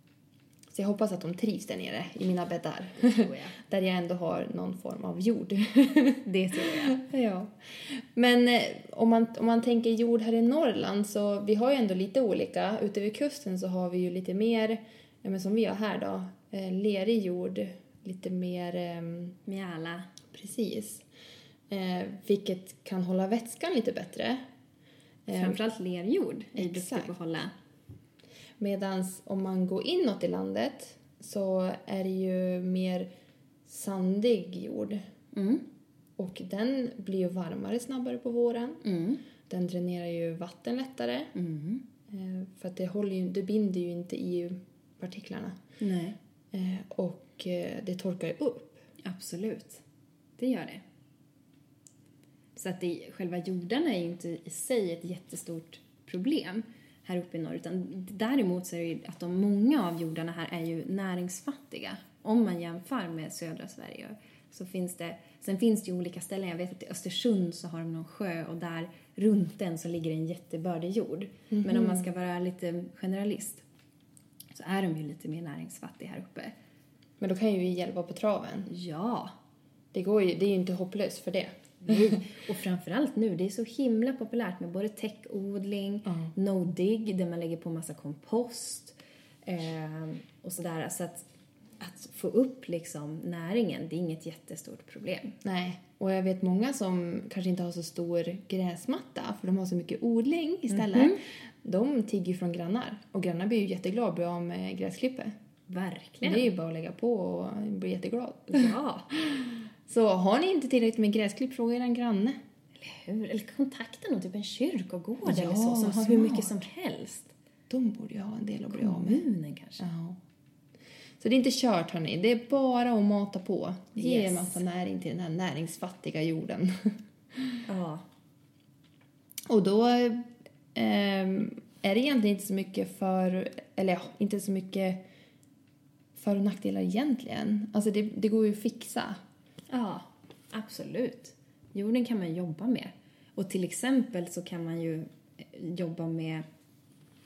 Så jag hoppas att de trivs där nere i mina bäddar. det tror jag. där jag ändå har någon form av jord. Det tror jag. ja. Men eh, om man, om man tänker jord här i Norrland så vi har ju ändå lite olika. Ute vid kusten så har vi ju lite mer, ja, men som vi har här då, eh, lerig jord, lite mer ehm, Mjäla. Precis. Eh, vilket kan hålla vätskan lite bättre. Eh, Framförallt lerjord är ju duktig exakt. på att hålla. Medan om man går inåt i landet så är det ju mer sandig jord. Mm. Och den blir ju varmare snabbare på våren. Mm. Den dränerar ju vatten lättare. Mm. Eh, för att det, håller ju, det binder ju inte i partiklarna. Nej. Eh, och eh, det torkar ju upp. Absolut. Det gör det. Så att det, själva jordarna är ju inte i sig ett jättestort problem här uppe i norr. Utan däremot så är det ju att de många av jordarna här är ju näringsfattiga. Om man jämför med södra Sverige så finns det, sen finns det ju olika ställen. Jag vet att i Östersund så har de någon sjö och där runt den så ligger en jättebördig jord. Men om man ska vara lite generalist så är de ju lite mer näringsfattiga här uppe. Men då kan ju vi hjälpa på traven. Ja, Det, går ju, det är ju inte hopplöst för det. Nej. Och framförallt nu, det är så himla populärt med både täckodling, no-dig, där man lägger på massa kompost eh, och sådär. Så att, att få upp liksom näringen, det är inget jättestort problem. Nej, och jag vet många som kanske inte har så stor gräsmatta för de har så mycket odling istället. De tigger från grannar och grannar blir ju jätteglada och blir av med gräsklippet. Verkligen. Det är ju bara att lägga på och bli jätteglad. Ja, Så har ni inte tillräckligt med gräsklipp, fråga er granne. eller hur? Eller kontakta någon, typ en kyrkogård Ja, eller så, som har hur mycket smart. som helst. De borde ju ha en del att bli av med. Kommunen kanske. Ja. Så det är inte kört hörni, det är bara att mata på. Ge Yes. en massa näring till den här näringsfattiga jorden. Ja. Och då ehm, är det egentligen inte så mycket för, eller ja, inte så mycket för och nackdelar egentligen. Alltså det, det går ju att fixa. Ja, absolut. Jorden kan man jobba med. Och till exempel så kan man ju eh, jobba med